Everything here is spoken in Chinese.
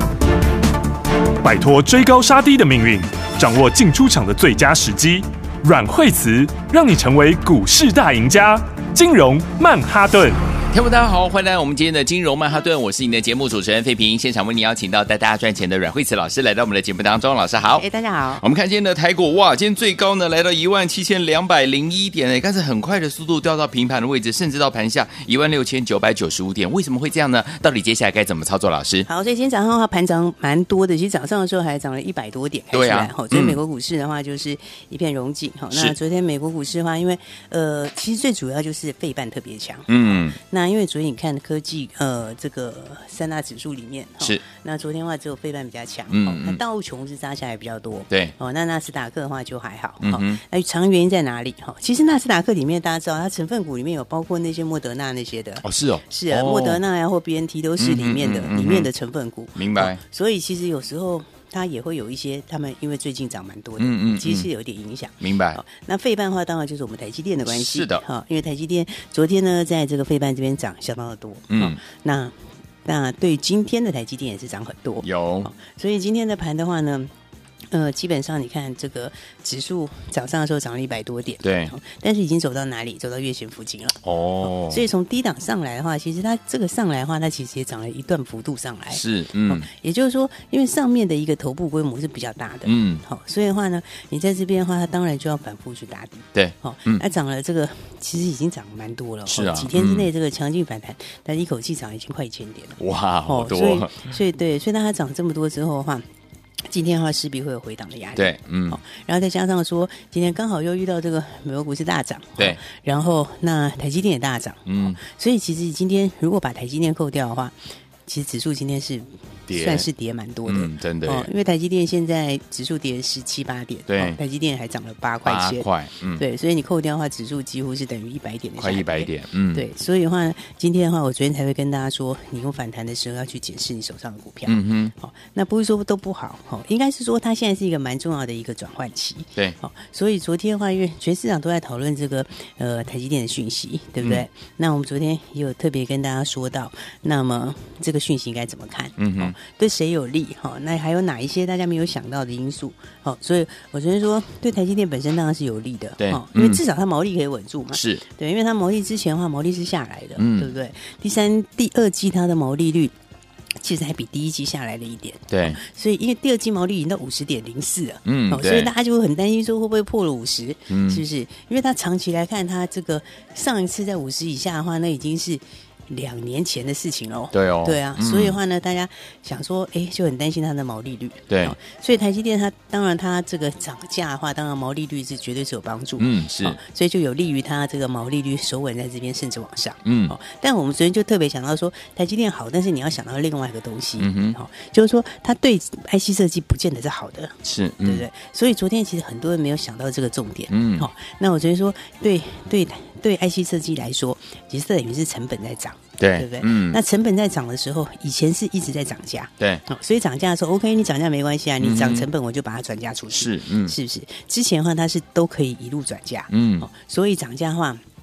摆脱追高杀低的命运，掌握进出场的最佳时机。阮惠慈让你成为股市大赢家。金融曼哈顿。听众们大家好，欢迎来到我们今天的金融曼哈顿，我是你的节目主持人费平。现场为你邀请到带大家赚钱的阮慧慈老师来到我们的节目当中，老师好哎、。大家好。我们看今天的台股，哇，今天最高呢来到一万七千两百零一点，哎，但是很快的速度掉到平盘的位置，甚至到盘下一万六千九百九十五点，为什么会这样呢？到底接下来该怎么操作？老师，好，所以今天早上的话，盘涨蛮多的。其实早上的时候还涨了一百多点开对始啊来，好、所以嗯美国股市的话就是一片荣景。好、是那昨天美国股市的话，因为呃，其实最主要就是费半特别强。嗯，那因为昨天你看科技呃这个三大指数里面，哦是那昨天的话只有费半比较强，嗯哦那嗯道琼是扎下来比较多，对哦，那纳斯达克的话就还好，嗯哦哼那长原因在哪里？哈、哦，其实纳斯达克里面大家知道，它成分股里面有包括那些莫德纳那些的，哦，是哦，是啊，哦莫德纳呀或 BNT 都是里面的嗯哼嗯哼里面的成分股，明白哦所以其实有时候它也会有一些，他们因为最近涨蛮多的，嗯嗯嗯其实是有点影响。明白哦，那费半的话，当然就是我们台积电的关系。是的哈、因为台积电昨天呢，在这个费半这边涨相当的多。嗯哦那那对今天的台积电也是涨很多。有哦所以今天的盘的话呢，呃，基本上你看这个指数早上的时候涨了一百多点，对哦，但是已经走到哪里？走到月线附近了。哦，所以从低档上来的话，其实它这个上来的话，它其实也涨了一段幅度上来。是哦，嗯也就是说，因为上面的一个头部规模是比较大的，嗯，好、所以的话呢，你在这边的话，它当然就要反复去打底。对，好、哦，那、嗯涨了这个，其实已经涨蛮多了。是啊哦几天之内这个强劲反弹，但一口气涨已经快一千点了。哇，好哦所以多，啊所以对，所以当它涨这么多之后的话，今天的话势必会有回档的压力。对，嗯好，然后再加上说，今天刚好又遇到这个美国股市大涨，对，然后那台积电也大涨，嗯，所以其实今天如果把台积电扣掉的话，其实指数今天是跌算是跌蛮多的。嗯，真的哦，因为台积电现在指数跌十七八点，对哦台积电还涨了八块八钱，块，嗯，对，所以你扣掉的话，指数几乎是等于一百点的，快一百。点，嗯，对，所以的话，今天的话，我昨天才会跟大家说，你用反弹的时候要去检视你手上的股票。嗯哼，好、那不是说都不好，哦，应该是说它现在是一个蛮重要的一个转换期。对，好、所以昨天的话，因为全市场都在讨论这个呃台积电的讯息，对不嗯对？那我们昨天也有特别跟大家说到，那么这个讯息应该怎么看？嗯哼哦对谁有利？哈、那还有哪一些大家没有想到的因素？好、所以我昨天说，对台积电本身当然是有利的，对哦嗯因为至少它毛利可以稳住嘛。是，对，因为它毛利之前的话，毛利是下来的，嗯对不对？第三、第二季它的毛利率其实还比第一季下来了一点，对，所以因为第二季毛利已经到五十点零四了。嗯，哦，对所以大家就会很担心说会不会破了五十、嗯是不是？因为它长期来看，它这个上一次在五十以下的话，那已经是两年前的事情喽。对哦，对啊，嗯所以的话呢，大家想说，哎，就很担心它的毛利率。对哦所以台积电它当然它这个涨价的话，当然毛利率是绝对是有帮助。嗯是哦所以就有利于它这个毛利率守稳在这边，甚至往上。嗯哦，但我们昨天就特别想到说，台积电好，但是你要想到另外一个东西，嗯哼哦，就是说它对 IC 设计不见得是好的，是，对嗯不对？所以昨天其实很多人没有想到这个重点。嗯好、那我昨天说，对对对，IC 设计来说，其实等于是成本在涨，对对不对？嗯那成本在涨的时候，以前是一直在涨价，对哦，所以涨价的时候，OK，你涨价没关系啊，你嗯涨哼成本我就把它转嫁出去，是，嗯是不是？之前的话，它是都可以一路转嫁，嗯哦，所以涨价的话。